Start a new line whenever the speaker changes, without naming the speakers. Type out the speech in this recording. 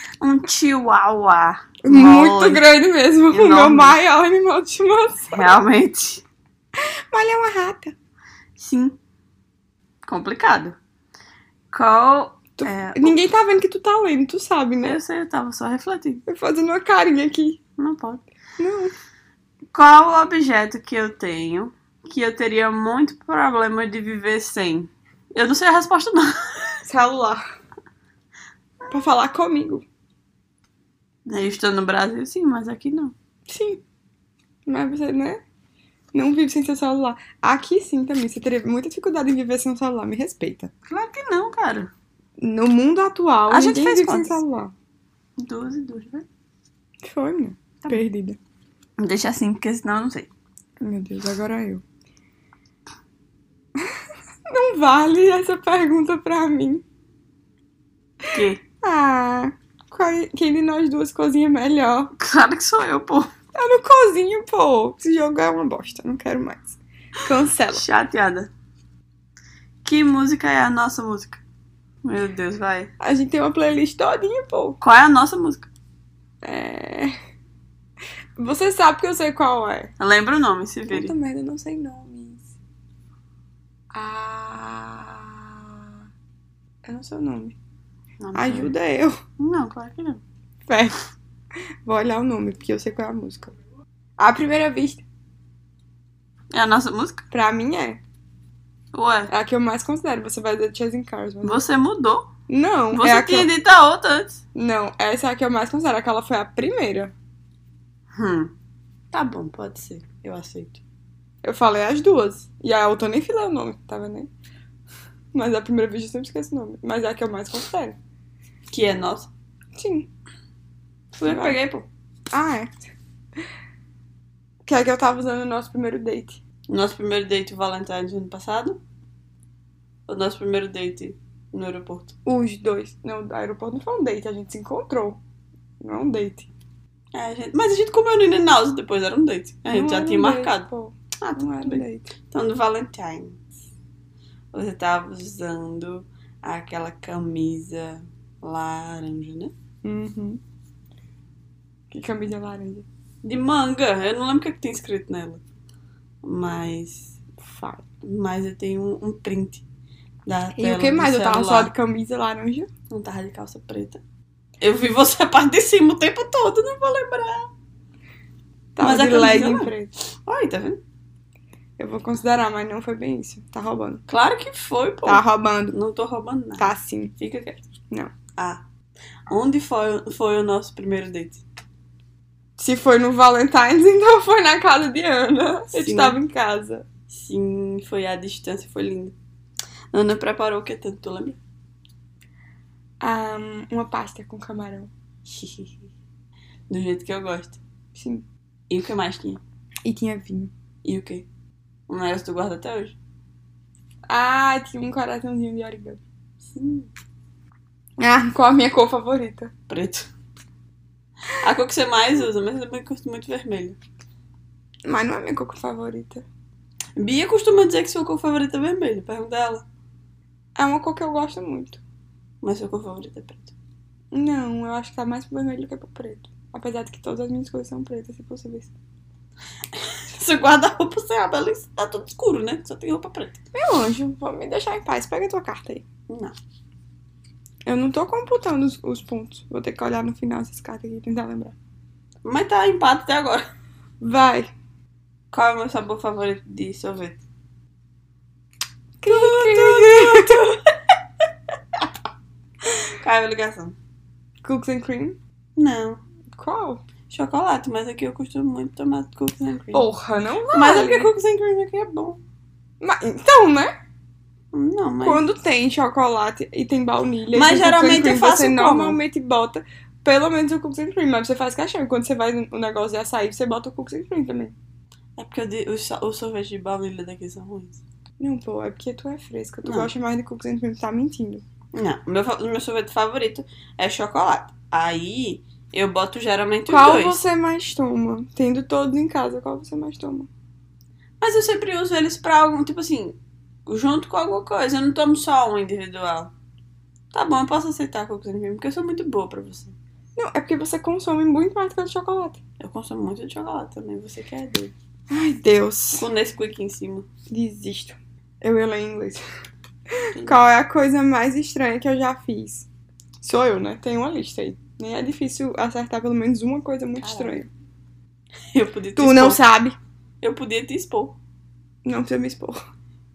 Um chihuahua. Mole.
Muito grande mesmo. O meu
Enorme.
maior animal de estimação.
Realmente.
Olha, é uma rata.
Sim. Complicado. Qual.
Tu-
É,
Ninguém tá vendo que tu tá lendo, tu sabe, né?
eu sei, eu tava só refletindo.
Eu fazendo uma carinha aqui.
Não pode.
Não.
Qual o objeto que eu tenho que eu teria muito problema de viver sem? Eu não sei a resposta, não.
Celular. Pra falar comigo.
Eu estou no Brasil, sim, mas aqui não.
Sim. Mas você, né? Não vive sem seu celular. Aqui sim também. Você teria muita dificuldade em viver sem um celular. Me respeita.
Claro que não, cara.
No mundo atual,
A gente
ninguém
fez
vive sem
quantas?
celular.
Duas e duas, né?
Foi, minha.
Tá bom.
Perdida.
Deixa assim, porque senão eu não sei.
Meu Deus, agora eu. Não vale essa pergunta pra mim.
Que?
Ah, qual, quem de nós duas cozinha melhor?
Claro que sou eu, pô.
Eu não cozinho, pô. Esse jogo é uma bosta. Não quero mais.
Tá
Cancela.
Chateada. Que música é a nossa música? Meu Deus, vai.
A gente tem uma playlist todinha, pô.
Qual é a nossa música?
É. Você sabe que eu sei qual é.
Lembra o nome, se vire.
Puta merda, eu não sei nomes. Ah. Eu não sei o nome.
Não, não sei.
Ajuda eu.
Não, claro que não.
Pera. Vou olhar o nome, porque eu sei qual é a música. À primeira vista,
É a nossa música?
pra mim é.
Ué,
É a que eu mais considero. Você vai dizer Chasing Cars, mas...
você mudou.
Não, é
Você
a que eu-
tinha dito a outra antes.
Não, essa é a que eu mais considero. Aquela foi a primeira.
Hum. Tá bom, pode ser. Eu aceito.
Eu falei as duas. E a outra eu nem filei o nome, tá vendo? aí? Mas a primeira vez eu sempre esqueço o nome. Mas é a que eu mais considero.
Que é nossa?
Sim.
Fui eu que
Vai.
peguei, pô.
Ah, é. Que é a que eu tava usando no nosso primeiro date.
Nosso primeiro date Valentine's ano passado? O nosso primeiro date no aeroporto?
Os dois. Não, o aeroporto não foi um date, a gente se encontrou. Não é um date.
É, a gente... mas a gente comeu no in depois, era um date. A gente
Não
já
era
tinha
um
marcado.
Date, pô.
Ah,
Não era um
bem.
date.
Então, no Valentine's, você tava usando aquela camisa laranja, né?
Uhum. Que camisa laranja.
De manga. Eu não lembro o que, é que tem escrito nela. Mas
fala.
Mas eu tenho um, um print da
E
tela
o que
do
mais? Eu tava só
celular.
de camisa laranja.
Não tava de calça preta. Eu vi você a parte de cima o tempo todo, não vou lembrar.
Tava
Mas a
de
camisa
legging
não.
preto.
Ai, tá vendo?
Eu vou considerar, mas não foi bem isso. Tá roubando.
Claro que foi, pô.
Tá roubando.
Não tô roubando nada.
Tá sim.
Fica quieto.
Não.
Ah. Onde foi, foi o nosso primeiro date?
Se foi no Valentine's, então foi na casa de Ana. Eu
Sim.
estava em casa.
Sim, foi à distância, foi lindo. Ana preparou o que tanto, tu lembra?
Ah, uma pasta com camarão.
Do jeito que eu gosto.
Sim.
E o que mais tinha?
E tinha vinho.
E o que? Um negócio tu guarda até hoje?
Ah, tinha um coraçãozinho de origami.
Sim.
Ah, qual a minha cor favorita?
Preto. A cor que você mais usa, mas eu também curto muito vermelho.
Mas não é minha cor favorita.
Bia costuma dizer que sua cor favorita é vermelho. Pergunta a ela.
É uma cor que eu gosto muito.
Mas sua cor favorita é preto.
Não, eu acho que tá mais pro vermelho do que pro preto. Apesar de que todas as minhas cores são pretas, se possível.
Seu guarda-roupa sem a bela tá todo escuro, né? Só tem roupa preta.
Meu anjo, vou me deixar em paz. Pega a tua carta aí.
Não.
Eu não tô computando os, os pontos. Vou ter que olhar no final essas cartas aqui e tentar lembrar.
Mas tá empate até agora.
Vai.
Qual é o meu sabor favorito de sorvete?
Cri, cri, cri.
Caiu a ligação.
Cookies and cream?
Não.
Qual?
Chocolate, mas aqui eu costumo muito tomar cookies and cream.
Porra, não vai.
Mas é porque cookies and cream aqui é bom.
Mas- então, né?
Não, mas...
Quando tem chocolate e tem baunilha, e
Mas
tem
geralmente
cookies and cream,
eu faço
você
como?
normalmente bota pelo menos o cookies and cream, mas você faz caixão. E Quando você vai no negócio de açaí, você bota o cookies and cream também.
É porque eu di- os, so- os sorvetes de baunilha daqui são ruins.
Não, pô, é porque tu é fresca. Tu
Não.
gosta mais de cookies and cream, tu tá mentindo.
Não, o meu, fa- o meu sorvete favorito é chocolate. Aí eu boto geralmente
qual
os dois.
você mais toma? Tendo todos em casa, qual você mais toma?
Mas eu sempre uso eles pra algum, tipo assim, junto com alguma coisa. Eu não tomo só um individual. Tá bom, eu posso aceitar cookies and cream, porque eu sou muito boa pra você.
Não, é porque você consome muito mais do que o de chocolate.
Eu consumo muito de chocolate também, você é quer doido.
Ai, Deus.
Com Nesquik em cima.
Desisto. Eu ia ler em inglês. Qual é a coisa mais estranha que eu já fiz? Sou eu, né? Tem uma lista aí. Nem é difícil acertar pelo menos uma coisa muito
Caralho.
estranha.
Eu podia te
Tu
expor.
não sabe.
Eu podia te expor.
Não precisa me expor.